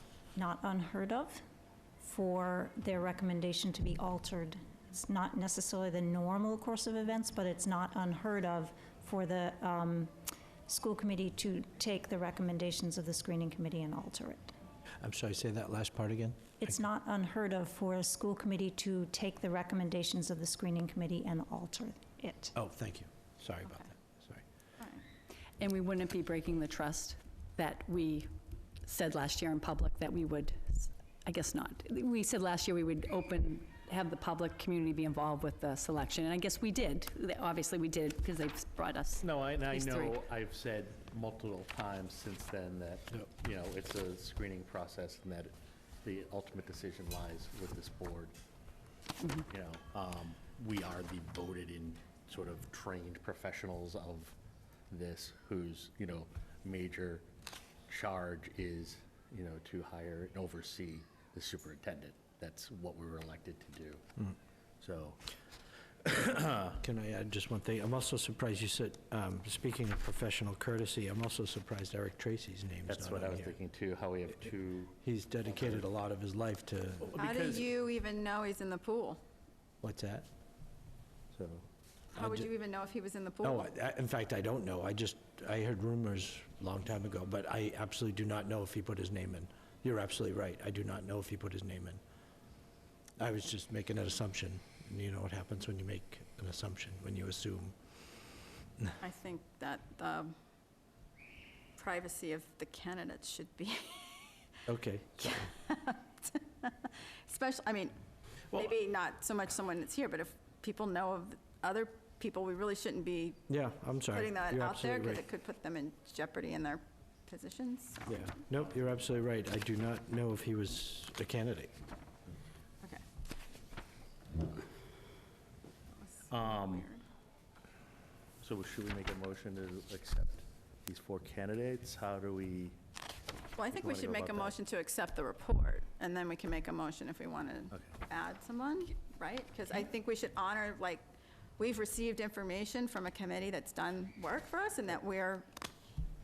not unheard of for their recommendation to be altered. It's not necessarily the normal course of events, but it's not unheard of for the um, school committee to take the recommendations of the screening committee and alter it. I'm sorry, say that last part again? It's not unheard of for a school committee to take the recommendations of the screening committee and alter it. Oh, thank you. Sorry about Okay. that. Sorry. And we wouldn't be breaking the trust that we said last year in public that we would, I guess not. We said last year we would open, have the public community be involved with the selection, and I guess we did. Obviously, we did, because they've brought us. No, I- and I These three. know I've said multiple times since then that, you know, it's a screening process and that the ultimate decision lies with this board. Mm-hmm. You know, um, we are the voted-in, sort of trained professionals of this, whose, you know, major charge is, you know, to hire and oversee the superintendent. That's what we were elected to do. Mm. So, Can I add just one thing? I'm also surprised you said, um, speaking of professional courtesy, I'm also surprised Eric Tracy's name's that's not what I on was here. thinking too, how we have two He's dedicated a lot of his life to, How do Because- you even know he's in the pool? what's that? So, How I would ju- you even know if he was in the pool? No, I- I- in fact, I don't know. I just, I heard rumors a long time ago, but I absolutely do not know if he put his name in. You're absolutely right. I do not know if he put his name in. I was just making an assumption. and You know what happens when you make an assumption, when you assume. I think that the privacy of the candidates should be Okay. sorry. special, I mean, Well- maybe not so much someone that's here, but if people know of other people, we really shouldn't be Yeah, I'm sorry. putting that You're out there absolutely because right. it could put them in jeopardy in their positions. so- Yeah, nope, you're absolutely right. I do not know if he was a candidate. Okay. That was um, weird. so should we make a motion to accept these four candidates? How do we, Well, I think we wanna should go make a about that? motion to accept the report, and then we can make a motion if we want to Okay. add someone, right? Because I think we should honor, like, we've received information from a committee that's done work for us, and that we're,